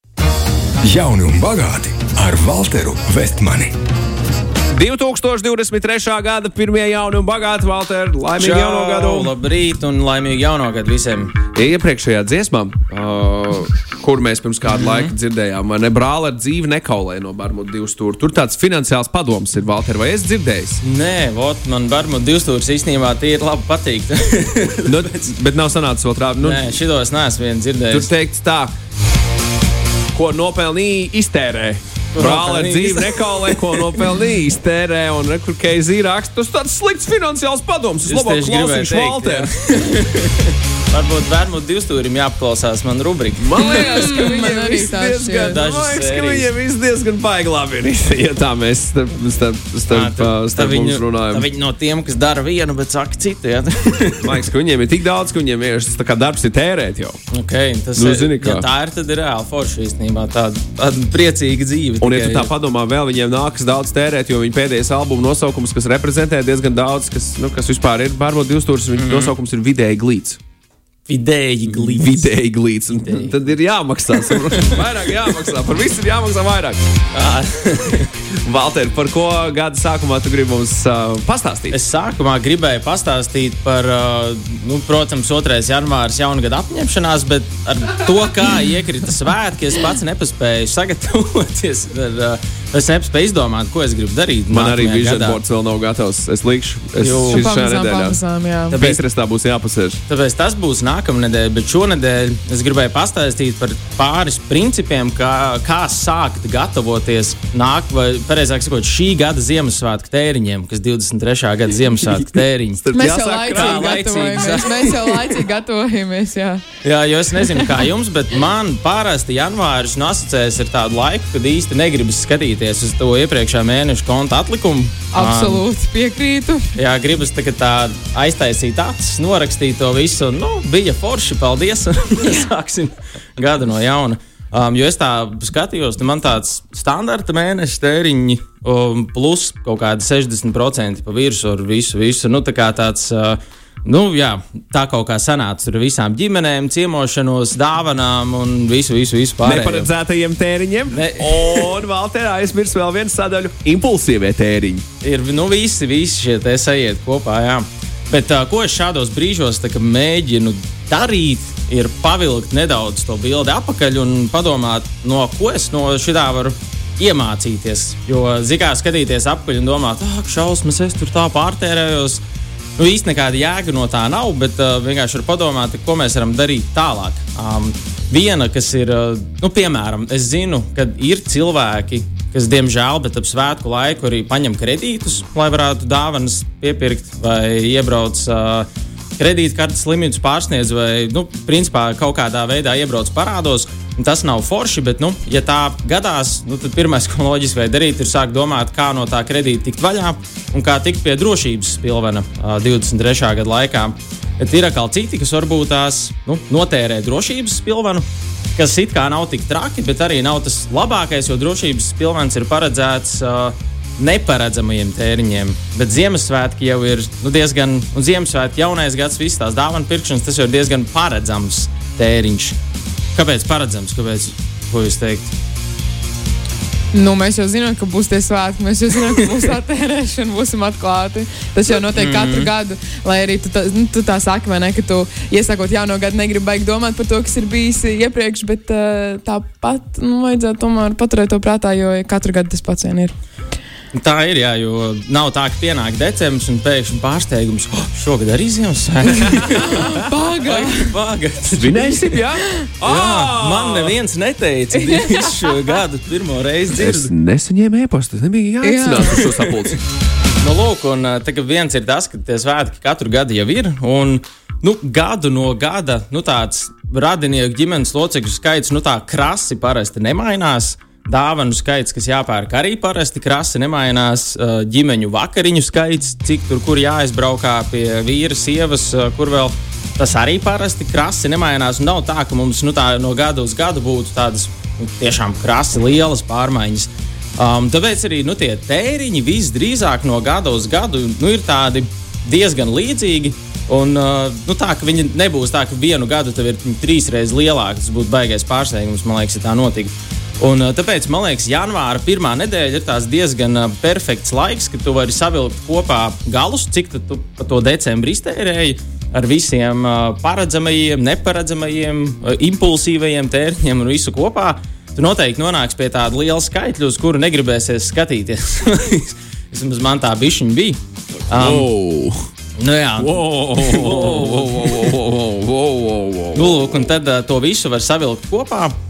Jauni un bagāti ar Walteru Vestmani. 2023. gada pirmie jauni un bagāti Valter, laimīgu Čau, jauno gadu! Labrīt un laimīgu jauno gadu visiem! Iepriekšējā dziesmā, uh, kur mēs pirms kāda mm -hmm. laika dzirdējām, ne brāli ar dzīvi nekaulē no Barmuda divu stūra. Tur tāds finansiāls padoms ir, Valter, vai es dzirdēju? Nē, vot, man Barmuda divu stūra īstenībā tie ir labi patīk. nu, bet nav sanācis vēl trāpīt. Nu, Nē, šitos neesmu vien tur dzirdējis. teikts tā, ko nopelnīja iztērē. Dzīvi iztērē. nekaulē, ko nopelnīja iztērē. Un rekur Keizī raksta, tas tāds slikts finansiāls padoms. Es Es labāk tieši gribēju klausīšu Valteru. Varbūt Barmuda divu stūrim jāpaklausās man rubrika. Man liekas, ka viņiem arī tā diezgan, liekas, ka viņiem viss diezgan baigi labi ir. Ja tā mēs starp, starp, starp, starp, starp mums tā runājam. viņi no tiem, kas dara vienu, bet saka citu. Ja? Man liekas, ka viņiem ir tik daudz, ka viņiem vienkārši tas tā kā darbs ir tērēt jau. okay, tas Nu, ir, zini kā. ja tā ir, tad ir reāli forši īstenībā. Tāda, tāda priecīga dzīve. Un, ja tikai tu tā padomā, vēl viņiem nākas daudz tērēt, jo viņa pēdējais albuma nosaukums, kas reprezentē diezgan daudz, kas, nu, kas vispār ir pārbaudījis divus stūrus, viņa mm -hmm. nosaukums ir vidēji glīts. Vidēji glīti. Vidēji glīts. Vidēji. Tad ir jāmaksā. vairāk jāmaksā. Par visu ir jāmaksā vairāk. Valter, par ko gada sākumā tu gribi mums uh, pastāstīt? Es sākumā gribēju pastāstīt par, uh, nu, protams, 2. janvāra jaungada apņemšanās, bet ar to, kā iekrita svētki, es pats nepaspēju sagatavoties. Ar, uh, es nepaspēju izdomāt, ko es gribu darīt. Man arī vision gadā. boards vēl nav gatavs. Es likšu, es šis šajā nedēļā. pamazām, jā. Tāpēc- Piekrastā būs jāpasēž. Tāpēc tas būs nākamā nedēļa, bet šonadēļ es gribēju pastāstīt par pāris principiem, kā, kā sākt gatavoties nāk, vai pareizāk sakot, šī gada Ziemassvētku tēriņiem, kas 23. gada Ziemassvētku tēriņi. Mēs jau laicīgi gatavojamies. Mēs jau laicīgi gatavojamies. Jā. Jā, jo es nezinu, kā jums, bet man parasti janvāris asociējas ar tādu laiku, kad īsti negribas skatīties uz to iepriekšējā mēneša konta atlikumu. Absolūti piekrītu. Jā, gribas tā, tā aiztaisīt acis, norakstīt to visu. un, Nu, bija forši, paldies. Sāksim gadu no jauna. Um, jo es tā skatījos, man tāds standarta mēneša tēriņi um, plus kaut kādi 60% pa virsmu ar visu. visu. Nu, tā kā tāds. Uh, Nu, jā, tā kaut kā sanāca ar visām ģimenēm, ciemošanos, dāvanām un visu, visu, visu pārējo. Neparedzētajiem tēriņiem. Ne- Un Valterā aizmirs vēl vienu sadaļu - impulsīvie tēriņi. ir nu, visi, visi šie te sajiet kopā. Jā. Bet uh, ko es šādos brīžos mēģinu darīt, ir pavilkt nedaudz to bildi atpakaļ un padomāt, no ko es no šitā varu iemācīties. Jo, zināmā mērā, skatīties atpakaļ un domāt, ah, šausmas, es tur tā pārtērējos. Nu, īsti nekāda jēga no tā nav, bet uh, vienkārši var padomāt, ko mēs varam darīt tālāk. Um, viena, kas ir, uh, nu, piemēram, es zinu, ka ir cilvēki, kas, diemžēl, bet ap svētku laiku arī paņem kredītus, lai varētu dāvanas piepirkt vai iebrauc. Uh, Kredītkartes limitus pārsniedz, vai, nu, principā kaut kādā veidā iebrauc parādos. Tas nav forši, bet, nu, ja tā gadās, nu, tad pirmais, ko loģiski vajag darīt, ir sākt domāt, kā no tā kredīta tikt vaļā un kā tikt pie drošības pilvena ā, 23. gada laikā. Bet ir atkal citi, kas varbūt tās nu, notērē drošības pilvenu, kas it kā nav tik traki, bet arī nav tas labākais, jo drošības pilvens ir paredzēts. Uh, neparedzamajiem tēriņiem. Bet Ziemassvētki jau ir nu, diezgan, un Ziemassvētki jaunais gads, visas tās dāvana pirkšanas, tas jau ir diezgan paredzams tēriņš. Kāpēc paredzams? Kāpēc? Ko jūs teiktu? Nu, mēs jau zinām, ka būs tie svētki. Mēs jau zinām, ka būs tā tērēšana, būsim atklāti. Tas jau notiek mm katru gadu. Lai arī tu tā, nu, tu tā saki, ne, ka tu iesākot jauno gadu negribi baigi domāt par to, kas ir bijis iepriekš, bet uh, tāpat nu, vajadzētu tomēr paturēt to prātā, jo katru gadu tas pats vien ir. Tā ir, jā, jo nav tā, ka pienāk decembris un pēkšņi pārsteigums. Oh, šogad arī Ziemassvētki. Pagaidi! Pagaidiet! Svinēsim, jā? Jā, man neviens neteica visu šo gadu pirmo reizi Es dzirdēt. nesaņēmu e-pastu. Es nebiju jāatcerās uz šo sapulci. Nu, lūk, un tagad viens ir tas, ka tie svētki katru gadu jau ir. Un, nu, gadu no gada nu, tāds radinieku ģimenes locekļu skaits nu, tā krasi parasti nemainās. Dāvanu skaits, kas jāpērk, arī parasti krasi nemainās. Uh, ģimeņu vakariņu skaits, cik tur kur jāizbraukā pie vīra, sievas, uh, kur vēl. Tas arī parasti krasi nemainās. Nav tā, ka mums nu, tā, no gada uz gadu būtu tādas nu, tiešām krasi lielas pārmaiņas. Um, tāpēc arī nu, tie tēriņi visdrīzāk no gada uz gadu nu, ir tādi diezgan līdzīgi. Un, uh, nu, tā ka viņi nebūs tā, ka vienu gadu tev ir trīs reizes lielāka. Tas būtu baigais pārsteigums, man liekas, ja tā notika. Un, uh, tāpēc man liekas, janvāra pirmā nedēļa ir diezgan uh, perfekts laiks, kad tu vari savilkt kopā galus, cik tu pa to decembrī iztērēji ar visiem uh, paredzamajiem, neparedzamajiem, uh, impulsīvajiem tērņiem un visu kopā. Tu noteikti nonāksi pie tāda liela skaitļa, uz kuru negribēsies skatīties. Vismaz man tā bišķiņa bija. Um, Oh. nu, jā. Nu, lūk, un tad uh, to visu var savilkt kopā.